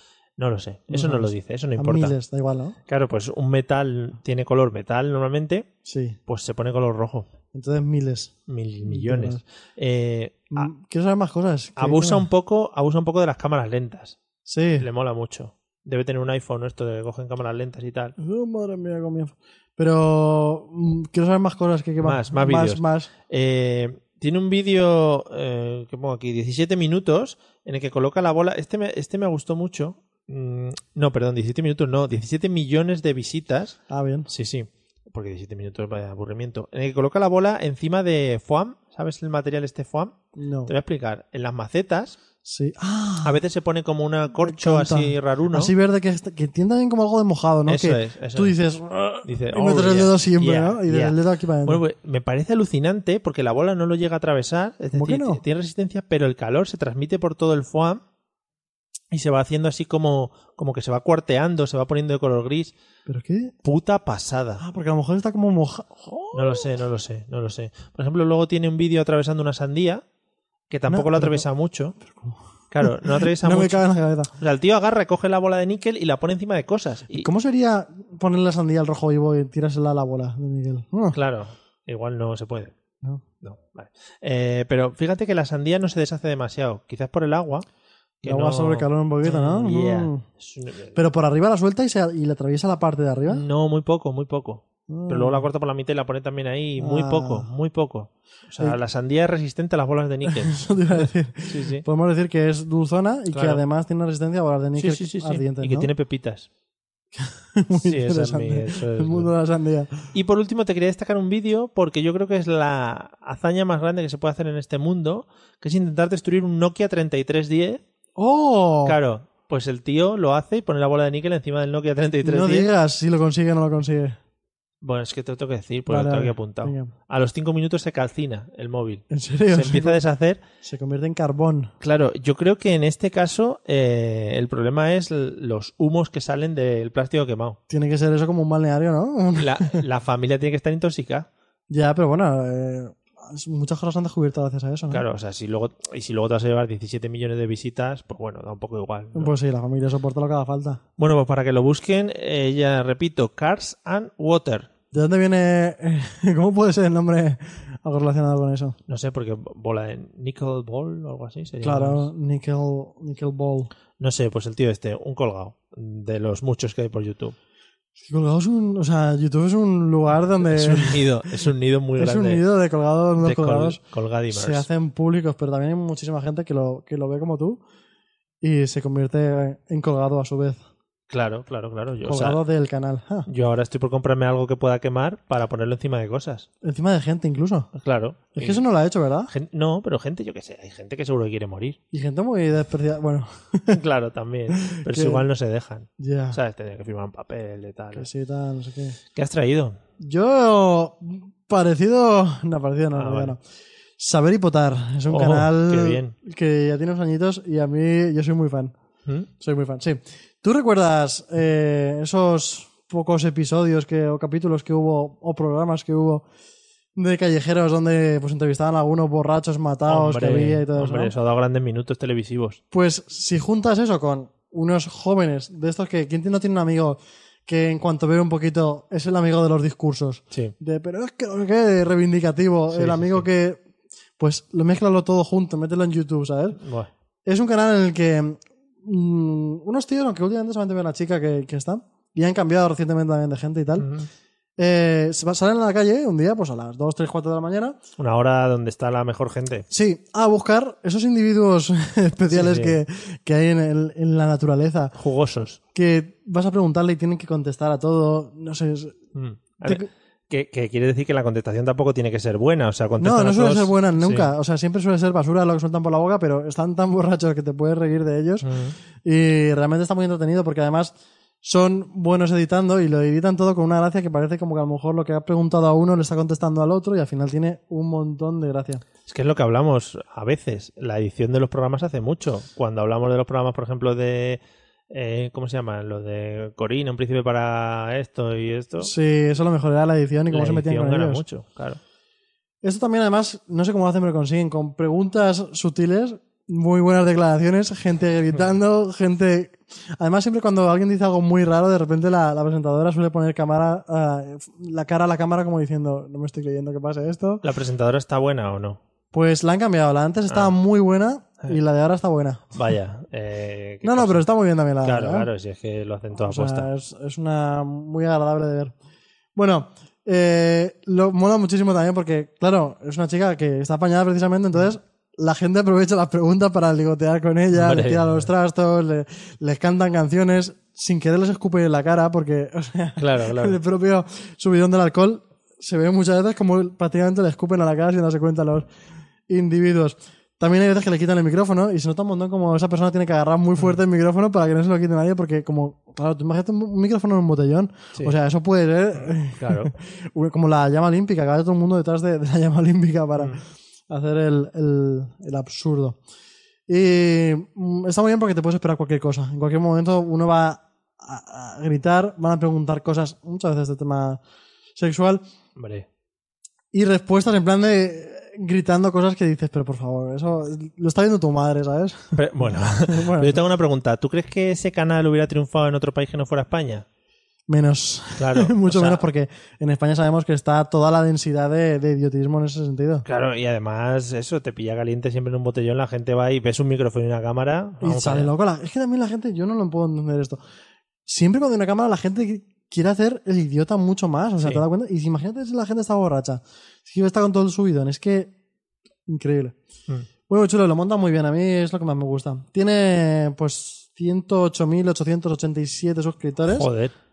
No lo sé. No Eso no, lo sabes. dice, eso no a importa. miles, da igual, ¿no? Claro, pues un metal tiene color metal normalmente, Sí. pues se pone color rojo. Entonces miles. Mil millones. Eh, a- Mm, Quiero saber más cosas. ¿Qué- abusa un poco, abusa un poco de las cámaras lentas. Sí. Le mola mucho. Debe tener un iPhone esto de que cogen cámaras lentas y tal. Oh, madre mía, cómo me- Pero mm, quiero saber más cosas. Que, que Más, más vídeos. Más, más. Eh, tiene un vídeo eh, que pongo aquí, 17 minutos, en el que coloca la bola. Este me, este me gustó mucho. Mm, no, perdón, 17 minutos, no, 17 millones de visitas. Ah, bien. Sí, sí, porque 17 minutos vaya aburrimiento. En el que coloca la bola encima de foam. ¿Sabes el material este foam? No. Te voy a explicar. En las macetas, Sí. Ah, a veces se pone como una corcho encanta. así raruno. Así verde que, está- que tiene también como algo de mojado, ¿no? Eso que es, eso tú es. dices. Dice, y metes "Oh, el yeah, dedo siempre, yeah, ¿no? Y yeah". desde el dedo aquí para adentro. Bueno, pues, me parece alucinante porque la bola no lo llega a atravesar, es ¿Cómo decir, que no? t- tiene resistencia, pero el calor se transmite por todo el foam y se va haciendo así como, como que se va cuarteando, se va poniendo de color gris. ¿Pero qué? Puta pasada. pues, Ah, porque a lo mejor está como mojado. No lo sé, no lo sé, no lo sé. Por ejemplo, luego tiene un vídeo atravesando una sandía que tampoco No, lo pero atraviesa mucho. Claro, no atraviesa No me mucho. cabe en la cabeza. O sea, el tío agarra, coge la bola de níquel y la pone encima de cosas. Y, ¿Cómo sería ponerle la sandía al rojo vivo y tirársela a la bola de Miguel? Ah, Claro, igual no se puede. no. No, vale. Eh, pero fíjate que la sandía no se deshace demasiado, quizás por el agua. que El agua no- sobre el calor un poquito, ¿no? Mm, yeah. Mm. Es un- Pero por arriba la suelta y, se, y le atraviesa la parte de arriba. No, muy poco, muy poco. Mm. Pero luego la corta por la mitad y la pone también ahí, muy Mm. Ah. poco, muy poco. O sea, Eh. la sandía es resistente a las bolas de níquel. Eso te iba a decir. Sí, sí. Podemos decir que es dulzona y Claro. que además tiene una resistencia a bolas de Sí, níquel sí, sí, sí. ardientes, Y que ¿no? tiene pepitas. Muy sí, esa es mi- interesante. eso es- El mundo de la sandía. Y por último, te quería destacar un vídeo porque yo creo que es la hazaña más grande que se puede hacer en este mundo, que es intentar destruir un Nokia 3310. ¡Oh! Claro, pues el tío lo hace y pone la bola de níquel encima del Nokia 3310. no digas si lo consigue o no lo consigue. Bueno, es que te lo tengo que decir, porque Vale, Pues lo tengo aquí apuntado. vale. Venga. A los cinco minutos se calcina el móvil. ¿En Se serio? Se, empieza a deshacer. se convierte en carbón. Claro, yo creo que en este caso eh, el problema es l- los humos que salen del plástico quemado. Tiene que ser eso como un balneario, ¿no? La, la familia tiene que estar intoxicada. ya, pero bueno, eh, muchas cosas han descubierto gracias a eso, ¿no? Claro, o sea, si luego, y si luego te vas a llevar 17 millones de visitas, pues bueno, da un poco igual. ¿no? Pues sí, la familia soporta lo que haga falta. Bueno, pues para que lo busquen, eh, ya repito, Cars and Water. ¿De dónde viene? ¿Cómo puede ser el nombre algo relacionado con eso? No sé, porque bola de nickel ball o algo así. sería Claro, Nickel, nickel Ball. No sé, pues el tío este, un colgado de los muchos que hay por YouTube. Colgados un, o sea, YouTube es un lugar donde Es un nido, es un nido muy Eh, es un grande. nido de colgados, no de col- colgados. colgadimers. Se hacen públicos, pero también hay muchísima gente que lo, que lo ve como tú y se convierte en colgado a su vez. Claro, claro, claro. Yo, o sea, Colgado del canal. Ah, yo ahora estoy por comprarme algo que pueda quemar para ponerlo encima de cosas. encima de gente incluso. Claro. Es Y que eso no lo ha hecho, ¿verdad? gen- no, pero gente, yo qué sé, hay gente que seguro que quiere morir. Y gente muy despreciada. Bueno, claro, también. Pero si Que- igual no se dejan. ya. ¿Sabes? Tener que firmar un papel de tal. que sí, tal, no sé qué. ¿Qué has traído? Yo. Parecido. No, parecido no, Ah, en realidad vale. no. Saber y Potar es un Oh, canal qué bien. que ya tiene unos añitos y a mí yo soy muy fan. ¿Mm? Soy muy fan, sí. ¿Tú recuerdas eh, esos pocos episodios que, o capítulos que hubo o programas que hubo de callejeros donde pues entrevistaban a algunos borrachos matados Hombre, que había y todo eso? hombre, ¿no? eso ha dado grandes minutos televisivos. Pues si juntas eso con unos jóvenes de estos que ¿quién no tiene un amigo que en cuanto ve un poquito es el amigo de los discursos? Sí. De, pero es que no sé qué, de reivindicativo, Sí, el sí, amigo sí. que pues lo mezclalo todo junto, mételo en YouTube, ¿sabes? Buah. Es un canal en el que mm, unos tíos, aunque últimamente solamente veo a la chica que, que está, y han cambiado recientemente también de gente y tal, Ujú. eh, se va- salen a la calle un día, pues a las 2, 3, 4 de la mañana, Una hora donde está la mejor gente. sí, a buscar esos individuos especiales Sí, sí. Que, que hay en, el- en la naturaleza, Jugosos. que vas a preguntarle y tienen que contestar a todo, no sé, es- Mm. A Te- ver, que, que quiere decir que la contestación tampoco tiene que ser buena. O sea, No, contestan no a suelen todos- ser buenas Sí. nunca. O sea, siempre suele ser basura lo que sueltan por la boca, pero están tan borrachos que te puedes reír de ellos. Mm. Y realmente está muy entretenido porque además son buenos editando y lo editan todo con una gracia que parece como que a lo mejor lo que ha preguntado a uno le está contestando al otro y al final tiene un montón de gracia. Es que es lo que hablamos a veces. La edición de los programas hace mucho. Cuando hablamos de los programas, por ejemplo, de. eh, ¿Cómo se llama? Los de Corina, un príncipe para esto y esto. Sí, eso lo mejorará la edición y cómo la se metían edición con gana ellos. mucho, claro. Esto también además, no sé cómo lo hacen, pero consiguen con preguntas sutiles, muy buenas declaraciones, gente gritando, gente... Además, siempre cuando alguien dice algo muy raro, de repente la, la presentadora suele poner cámara, ah, la cara a la cámara como diciendo, no me estoy creyendo que pase esto. ¿La presentadora está buena o no? Pues la han cambiado, la de antes estaba Ah. muy buena y la de ahora está buena. Vaya. eh, qué No, no, cosa. pero está muy bien también la Claro, ¿eh? claro, si es que lo hacen toda O sea, aposta. es, es una muy agradable de ver. Bueno, eh, lo mola muchísimo también porque, claro, es una chica que está apañada precisamente, entonces la gente aprovecha las preguntas para ligotear con ella, Hombre. le tira los trastos, le- les cantan canciones, sin querer les escupen en la cara porque, o sea, Claro, claro. el propio subidón del alcohol se ve muchas veces como prácticamente le escupen a la cara sin darse cuenta los individuos. También hay veces que le quitan el micrófono y se nota un montón como esa persona tiene que agarrar muy fuerte el micrófono para que no se lo quite nadie porque como, claro, tú imagínate un un micrófono en un botellón. Sí. O sea, eso puede ser Claro. una- como la llama olímpica, que vaya todo el mundo detrás de, de la llama olímpica para Mm. hacer el, el- el absurdo. Y mm, está muy bien porque te puedes esperar cualquier cosa. En cualquier momento uno va a, a gritar, van a preguntar cosas, muchas veces de tema sexual, Hombre. y respuestas en plan de eh, gritando cosas que dices, pero por favor, eso lo está viendo tu madre, ¿sabes? Pero, bueno, Bueno. yo tengo una pregunta. ¿Tú crees que ese canal hubiera triunfado en otro país que no fuera España? Menos. Claro. Mucho o sea, menos porque en España sabemos que está toda la densidad de, de idiotismo en ese sentido. Claro, y además, eso, te pilla caliente siempre en un botellón, la gente va y ves un micrófono y una cámara. Y vamos sale allá. loco. la- Es que también la gente, yo no lo puedo entender esto. Siempre cuando hay una cámara, la gente qui- quiere hacer el idiota mucho más. O sea, Sí. te das cuenta. Y si- imagínate si la gente está borracha. Si está con todo el subidón. Es que. Increíble. Mm. Muy chulo, lo monta muy bien. A mí es lo que más me gusta. Tiene, pues, 108.887 suscriptores. Joder.